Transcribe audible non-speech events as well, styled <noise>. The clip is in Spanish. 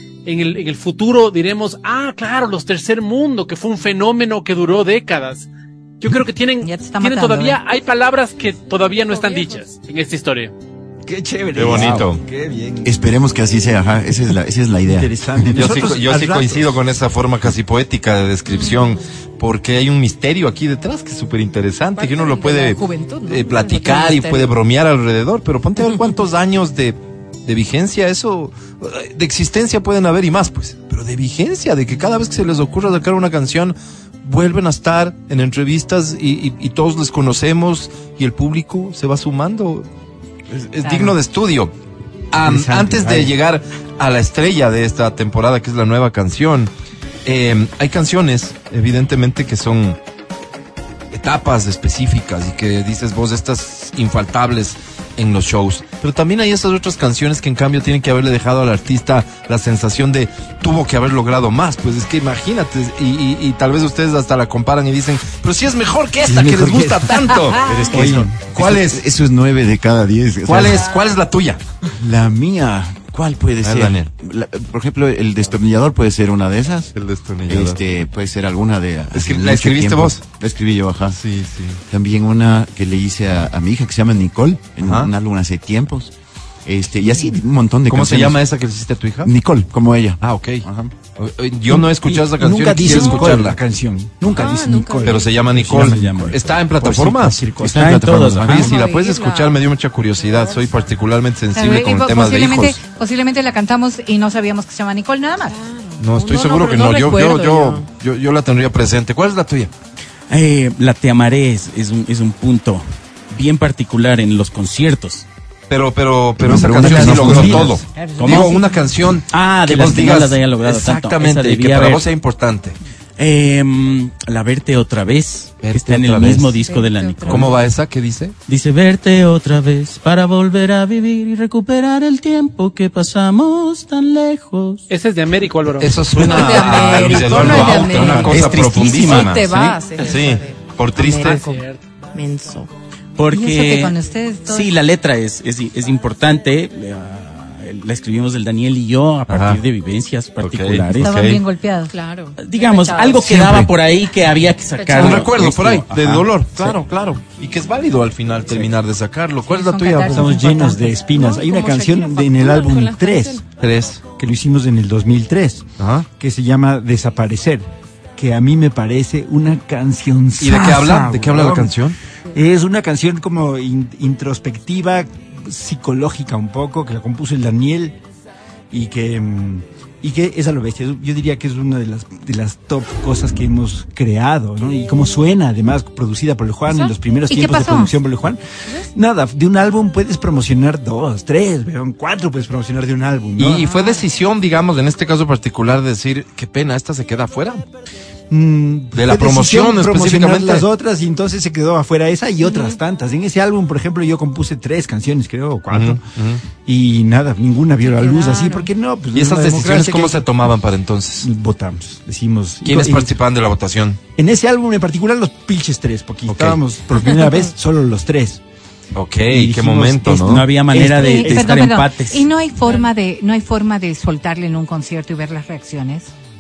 en el, en el futuro diremos, ah, claro, los tercer mundo, que fue un fenómeno que duró décadas. Yo creo que tienen, tienen matando, todavía, ¿eh? hay palabras que todavía no están dichas en esta historia. Qué chévere. Qué bonito. Wow, qué bien. Esperemos que así sea, ajá, esa es la, esa es la idea. Interesante. Yo sí, yo sí coincido con esa forma casi poética de descripción, porque hay un misterio aquí detrás que es súper interesante, que uno lo puede eh, platicar y puede bromear alrededor, pero ponte a ver cuántos años de, de vigencia eso, de existencia pueden haber y más, pues, pero de vigencia, de que cada vez que se les ocurra sacar una canción, vuelven a estar en entrevistas y, y- y todos les conocemos y el público se va sumando. Es, es Claro. digno de estudio. Antes de llegar a la estrella de esta temporada, que es la nueva canción, eh, hay canciones, evidentemente, que son etapas específicas y que dices vos, estas infaltables en los shows. Pero también hay esas otras canciones que en cambio tienen que haberle dejado al artista la sensación de tuvo que haber logrado más. Pues es que imagínate, y, y- y tal vez ustedes hasta la comparan y dicen, pero si es mejor que esta, Es que les gusta esta". tanto. <laughs> Pero es que Oye, eso- ¿cuál eso- es? Eso es nueve de cada diez. o ¿Cuál sea, es? ¿Cuál es la tuya? La mía. ¿Cuál puede ver, ser? La- por ejemplo, el destornillador puede ser una de esas. El destornillador. Este, puede ser alguna de. Escri- ¿la escribiste tiempo. vos? La escribí yo, ajá. Sí, sí. También una que le hice a, a mi hija que se llama Nicole, en Ajá. un álbum hace tiempos. Este, y así un montón de ¿Cómo se canciones. llama esa que le hiciste a tu hija? Nicole, como ella. Ah, ok. Ajá. Yo no he escuchado Y- esa canción. Nunca dice escucharla. la canción. Nunca Ah, dice nunca. Nicole. Pero se llama Nicole. Se llama Nicole. ¿Está en si plataformas? cosa. Está Está en en plataformas, todos, ajá. Oye, ajá. si la puedes escuchar, me dio mucha curiosidad. Soy particularmente sensible con temas de hijos. posiblemente la cantamos y no sabíamos que se llama Nicole nada más. No, estoy No, no, seguro pero que no no. Yo, yo, yo, yo, yo la tendría presente. ¿Cuál es la tuya? Eh, la Te Amaré es, es un, es un punto bien particular en los conciertos. Pero, pero, pero No, esa pero canción sí logró todo. ¿Cómo? Digo, una canción Ah, de que las vos que no digas las haya logrado exactamente y que para haber. vos sea importante. Em, la Verte otra vez. que Verte está en el vez. mismo disco de la Nicole. ¿Cómo va esa? ¿Qué dice? Dice verte otra vez para volver a vivir y recuperar el tiempo que pasamos tan lejos. Ese es de Américo, Álvaro. Eso suena No es de a Luis Eduardo no una cosa Es profundísima. Te ¿sí? vas, eh. Sí, por triste. Américo. Menso. Y eso Porque que con ustedes todo- sí, la letra es, es, es importante. La, la escribimos el Daniel y yo a partir Ajá. de vivencias particulares. Estaban Ok. bien golpeados. Claro. Digamos, algo quedaba por ahí que había que sacar. Un recuerdo por ahí, de Ajá. dolor, claro, claro. Y que es válido al final terminar de sacarlo. ¿Cuál es la tuya? Estamos llenos de espinas. No, Hay una canción de- en el álbum con las 3, canciones. Tres. que lo hicimos en el 2003, Ajá. que se llama Desaparecer, que a mí me parece una canción. ¿Y de qué habla? ¿De qué habla la canción? Es una canción como in- introspectiva, psicológica un poco, que la compuso el Daniel y que mm, y que es a lo bestia. Yo diría que es una de las de las top cosas que hemos creado, ¿no? Y cómo suena, además, producida por el Juan en los primeros ¿Y qué tiempos de producción por el Juan. Nada, de un álbum puedes promocionar dos, tres, weón, cuatro puedes promocionar de un álbum, ¿no? Y fue decisión, digamos, en este caso particular, de decir, qué pena, esta se queda afuera. Mm, De la promoción específicamente. las otras y entonces se quedó afuera esa y otras tantas. En ese álbum, por ejemplo, yo compuse tres canciones, creo, o cuatro. Ujú, ujú. Y nada, ninguna vio la luz así, porque no. Pues ¿Y es esas decisiones cómo que- se tomaban para entonces? Votamos, decimos. ¿Quiénes y- participaban de la votación? En ese álbum en particular, los Pilches tres, porque Ok. estábamos por primera vez <laughs> solo los tres. Ok, Y qué dijimos, momento, ¿no? No había manera de, Eh, de perdón, estar perdón. empates. Y no hay forma de, no hay forma de soltarle en un concierto y ver las reacciones.